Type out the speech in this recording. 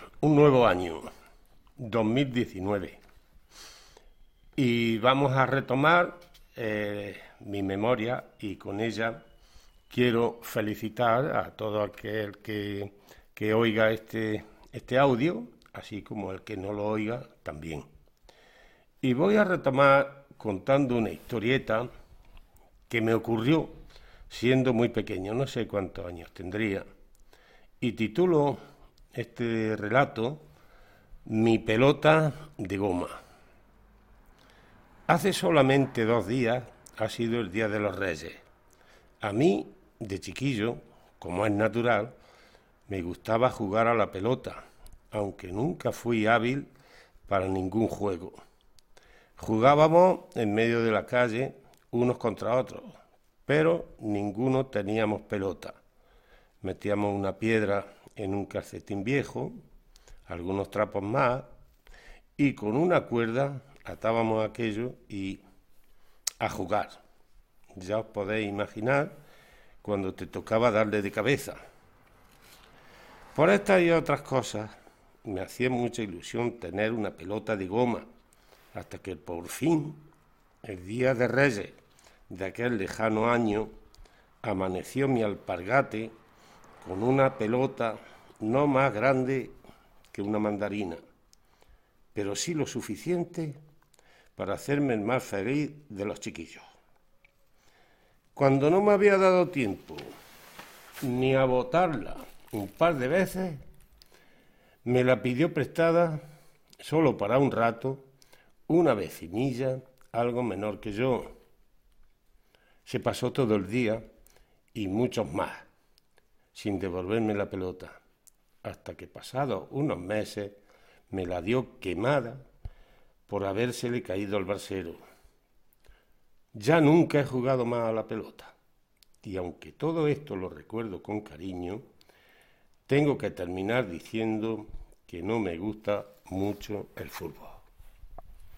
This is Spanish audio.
un nuevo año, 2019, y vamos a retomar eh, mi memoria y con ella quiero felicitar a todo aquel que, que oiga este, este audio, así como el que no lo oiga también. Y voy a retomar contando una historieta que me ocurrió siendo muy pequeño, no sé cuántos años tendría y titulo este relato Mi pelota de goma. Hace solamente dos días ha sido el Día de los Reyes. A mí, de chiquillo, como es natural, me gustaba jugar a la pelota, aunque nunca fui hábil para ningún juego. Jugábamos en medio de la calle unos contra otros, pero ninguno teníamos pelota metíamos una piedra en un calcetín viejo, algunos trapos más, y con una cuerda atábamos aquello y a jugar. Ya os podéis imaginar cuando te tocaba darle de cabeza. Por estas y otras cosas me hacía mucha ilusión tener una pelota de goma, hasta que por fin, el día de Reyes de aquel lejano año, amaneció mi alpargate con una pelota no más grande que una mandarina, pero sí lo suficiente para hacerme el más feliz de los chiquillos. Cuando no me había dado tiempo ni a botarla un par de veces, me la pidió prestada solo para un rato una vecinilla algo menor que yo. Se pasó todo el día y muchos más sin devolverme la pelota, hasta que pasados unos meses me la dio quemada por habérsele caído al brasero. Ya nunca he jugado más a la pelota, y aunque todo esto lo recuerdo con cariño, tengo que terminar diciendo que no me gusta mucho el fútbol.